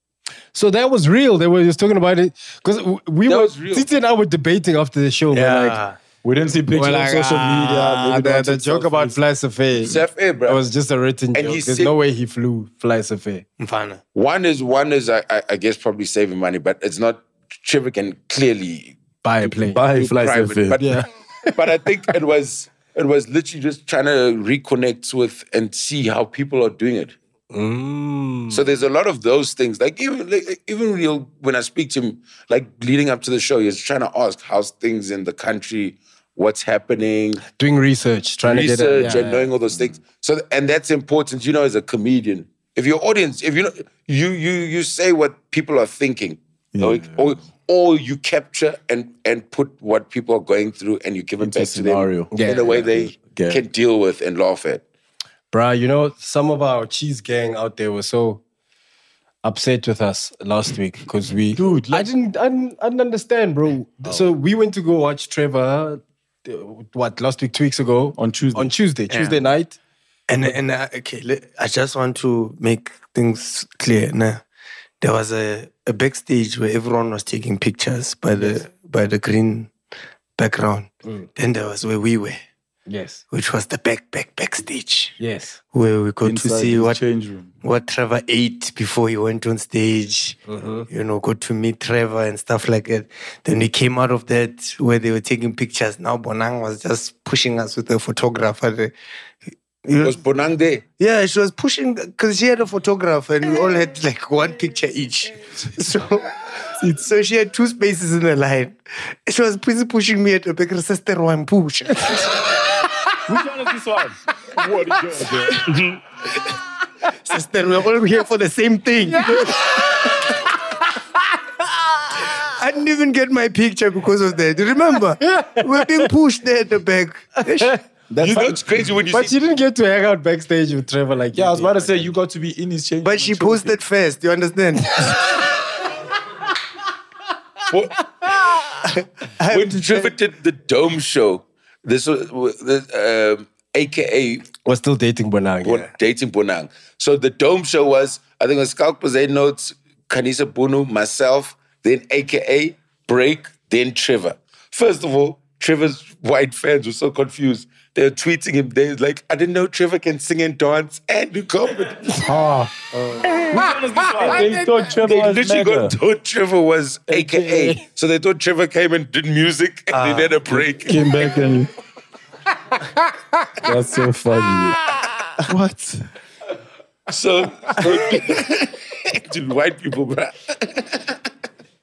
So that was real. They were just talking about it because we That were was real. Titi and I were debating after the show. We're like, we didn't see we're pictures like, on social ah, media. the, the joke about fly affair. Saf Air, It bro. was just a written And joke. he There's said- no way he flew fly affair. One is one is I, I, I guess probably saving money, but it's not. Trevor can clearly Buy a plane. Buy do flights private, FM. But, Yeah. but I think it was it was literally just trying to reconnect with and see how people are doing it. So there's a lot of those things. Like even like, even real when I speak to him, like leading up to the show, he was trying to ask how's things in the country, what's happening, Doing research, trying research, to get it. and knowing all those things. So and that's important, you know, as a comedian. If your audience, if you know, you you you say what people are thinking, or, or or you capture and and put what people are going through and you give it back to scenario. them in Yeah, a way yeah, they yeah. can deal with and laugh at. Bruh, you know, some of our cheese gang out there were so upset with us last week because we. Dude, I, didn't, I didn't, I didn't understand, bro. Oh. So we went to go watch Trevor, uh, what, last week, two weeks ago? On Tuesday. On Tuesday, Tuesday night. And and uh, okay, le- I just want to make things clear. Now, there was a, a backstage where everyone was taking pictures by the by the green background. Mm. Then there was where we were, Yes. which was the back, back, backstage. Yes. Where we got to Inside see his what change room. what Trevor ate before he went on stage. You know, got to meet Trevor and stuff like that. Then we came out of that where they were taking pictures. Now Bonang was just pushing us with a photographer. The- You was Bonang there? Yeah, she was pushing because she had a photographer and we all had like one picture each. So, so she had two spaces in the line. She was busy pushing me at the back. Sister, one push. Which one is this one? What is yours? Sister, we're all here for the same thing. I didn't even get my picture because of that. Remember, we're being pushed there at the back. you know it's crazy when you But you didn't get to hang out backstage with Trevor like Yeah, I was about to say you got to be in his change. But she posted first, you understand? when Trevor did the Dome show, this was the um, AKA was still dating Bonang. Bon- dating Bonang. So the Dome show was I think it was Skalk Pazay notes, Kanisa Bunu, myself, then AKA Break, then Trevor. First of all, Trevor's white fans were so confused. They were tweeting him. They were like, I didn't know Trevor can sing and dance and do comedy. They thought Trevor They was literally mega. got thought Trevor was AKA. So they thought Trevor came and did music and then had a break. Came back and that's so funny. what? So, dude, white people, bruh.